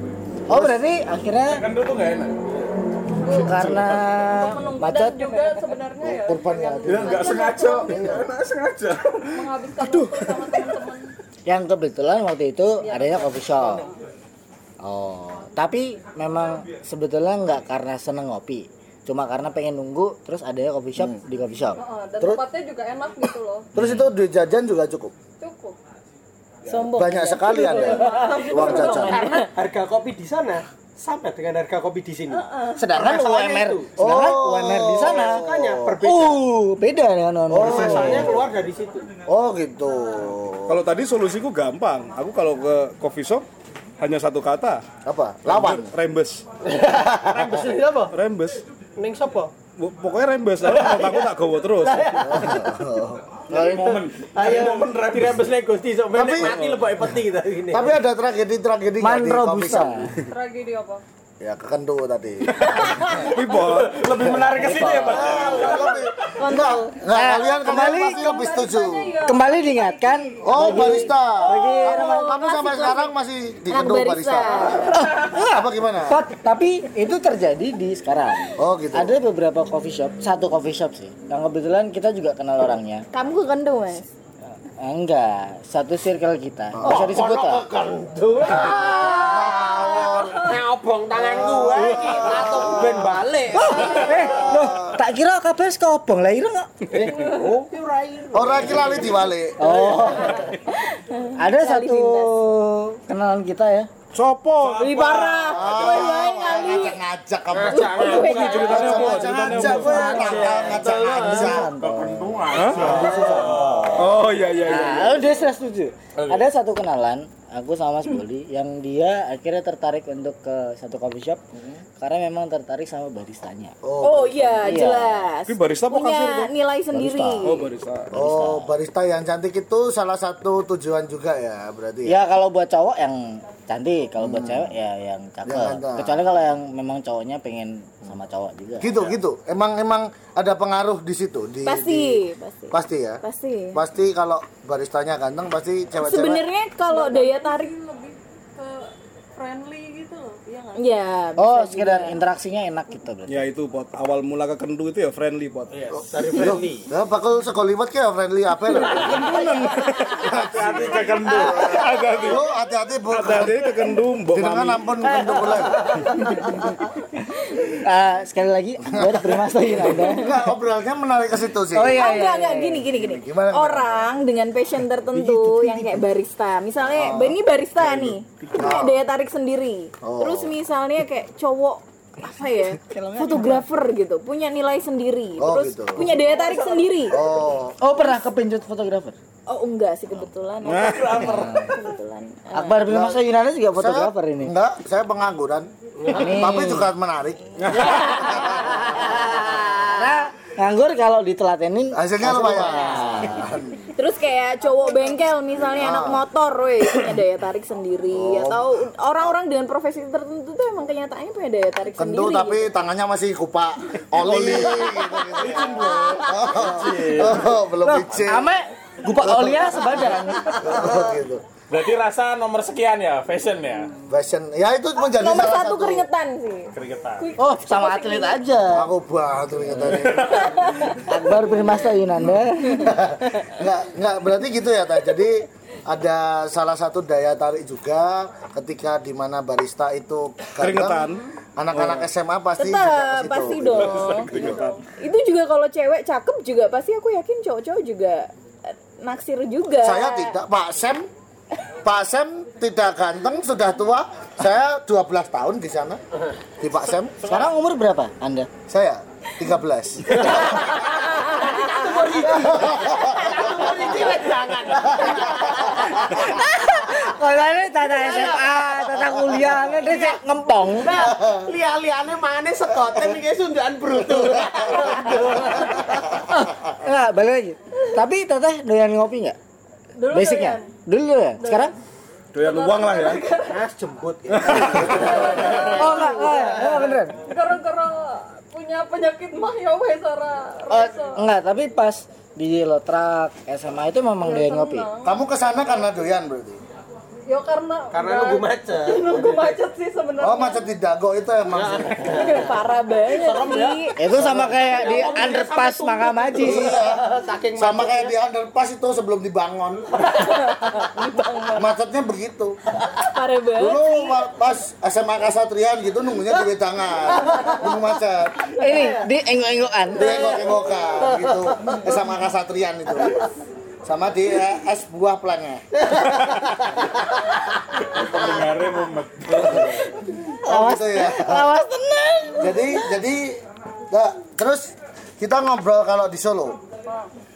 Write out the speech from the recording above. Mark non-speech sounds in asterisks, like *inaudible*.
oh berarti akhirnya Kan itu nggak enak. karena macet juga sebenarnya ya Kurban ya. Dia nggak sengaja. Nggak sengaja. menghabiskan sama teman-teman. yang kebetulan waktu itu adanya coffee shop oh tapi memang sebetulnya nggak karena seneng ngopi cuma karena pengen nunggu terus adanya coffee shop di coffee shop Heeh, dan Terus- tempatnya juga enak gitu loh. Terus itu duit jajan juga cukup. Cukup. Sombong. Banyak sekali ada uang jajan. karena harga kopi di sana sama dengan harga kopi di sini sedangkan Masalahnya UMR itu. sedangkan Oh. UMR di sana makanya berbeda uh beda dengan UMR di sini. masalahnya keluar dari situ Oh gitu. Kalau tadi solusiku gampang. Aku kalau ke coffee shop hanya satu kata. Apa? Lawan. Rembes. *laughs* rembes ini apa Rembes. Ning sapa Pokoknya rembes. Aku aku tak gowo terus. Momen. ayo dirembes ning Gusti sok mati lebok peti kita Tapi ada tragedi-tragedi Man Robusta? Tragedi apa? Ya kekendu tadi. *laughs* Pipot. Lebih menarik ke sini ya, Pak. Enggak, enggak kalian kembali- kembali pasti lebih setuju. kembali diingatkan Oh, barista. bagi Kamu, kamu sampai sekarang masih di kedua barista. Apa gimana? Pot, tapi itu terjadi di sekarang. Oh, gitu. Ada beberapa coffee shop, satu coffee shop sih, yang kebetulan kita juga kenal orangnya. Kamu kekendung, Mas. Enggak, satu circle kita. Nggak usah disebut lah. kendung ngawur ngobong tangan gue atau ben balik. Eh, loh, tak kira kabeh wis kobong lah ira kok. Eh, oh. Iki lali diwalik. Oh. Ada satu kenalan kita ya. Sopo? Parah. Kowe wae kali. Ngajak-ngajak kamu. Ceritanya apa? Ceritanya Ngajak apa? gue ngajak-ngajak. Oh iya iya iya. Nah, dia sudah setuju. Ada satu kenalan aku sama Mas Boli yang dia akhirnya tertarik untuk ke satu coffee shop karena memang tertarik sama baristanya. Oh iya, Iya. jelas. Tapi barista apa kasir tuh? nilai sendiri. Oh barista. Oh, barista yang cantik itu salah satu tujuan juga ya, berarti. Ya kalau buat cowok yang cantik, kalau buat cewek ya yang cakep. Kecuali kalau yang memang cowoknya pengen sama cowok juga. Gitu, gitu. Emang emang ada pengaruh di situ di Pasti, di- pasti. pasti ya. Pasti. Pasti kalau baristanya ganteng pasti cewek-cewek Sebenarnya kalau daya tarik lebih ke friendly iya ya Oh, sekedar juga. interaksinya enak gitu berarti. Ya itu pot awal mula ke kendu itu ya friendly pot. Iya, dari friendly. Ya, bakal sekoliwat kayak friendly apa lho. Hati-hati ke kendu. Hati-hati. Oh, hati-hati Bu. Hati-hati ke kendu mami. ampun bentuk kula. *laughs* Eh, sekali lagi, gue ada permasalahan Anda. Enggak, obrolannya menarik ke situ sih. Oh Oh, iya, iya. enggak, enggak, gini, gini, gini. Gimana, gimana? Orang dengan passion tertentu yang kayak barista. Misalnya, Oh. ini barista nih. Punya daya tarik sendiri. Oh. Terus misalnya kayak cowok apa ya fotografer gitu punya nilai sendiri Oh, terus gitu. punya daya tarik sendiri Oh, Oh, pernah kepencut fotografer? oh enggak sih kebetulan *laughs* kebetulan Eh, Akbar bin Masa Yunani juga fotografer ini. enggak, saya pengangguran. Tapi juga menarik. *laughs* Nah, nganggur kalau ditelatenin Hasilnya lumayan. Terus kayak cowok bengkel misalnya anak motor, weh punya daya tarik sendiri atau orang-orang dengan profesi tertentu tuh emang kenyataannya punya daya tarik Kentu sendiri. tapi tangannya masih kupak oli gitu gitu. Oh, oh, belum licin. Ame gupak olia sebadan. Oh, gitu. Berarti rasa nomor sekian ya, fashion ya, Fashion. Ya itu menjadi Nomor salah satu keringetan sih. keringetan. Oh, sama atlet aja. Aku banget tuh ingetannya. *laughs* Akbar bin Masa Yunanda. Enggak, enggak berarti gitu ya, Ta. Jadi ada salah satu daya tarik juga ketika di mana barista itu Keringetan. Anak-anak SMA pasti juga ke Tetap situ. pasti dong. *laughs* Itu juga kalau cewek cakep juga pasti aku yakin cowok-cowok juga eh, naksir juga. Saya tidak, Pak Sem. Pak Sem tidak ganteng, sudah tua. Saya 12 tahun di sana. Di Pak Sem. Sekarang umur berapa Anda? Saya 13. *laughs* Kalau ini tata SMA, tata kuliah, ini dia cek ngempong. Lia-liane mana sekoten iki sundukan bruto. Enggak, balik lagi. Tapi teteh doyan ngopi enggak? Dulu Basicnya? Dulu ya. Sekarang? Doyan uang lah ya. *laughs* Mas jemput. *laughs* Oh enggak, enggak, enggak beneran. gara-gara punya penyakit mah ya weh Sarah Oh, enggak, tapi pas di Lotrak SMA itu memang doyan ngopi. Kamu ke sana karena doyan berarti. Ya karena Karena nunggu macet. *laughs* nunggu macet sih sebenarnya Oh, macet di Dago itu emang sih. Parah banget sih. Itu sama kayak di underpass Makamaji. *laughs* Saking Sama kayak di underpass itu sebelum dibangun. Macetnya begitu. Parah banget. Dulu pas SMA Kasatrian gitu nunggunya di wedangan. Nunggu macet. Ini di enggok-enggokan. Dia engok-engokan gitu. SMA Kasatrian itu. Sama di eh, es buah plangnya. *laughs* Pendengarnya mumet. Oh, gitu ya. Awas tenang. Jadi jadi nah, terus kita ngobrol kalau di Solo.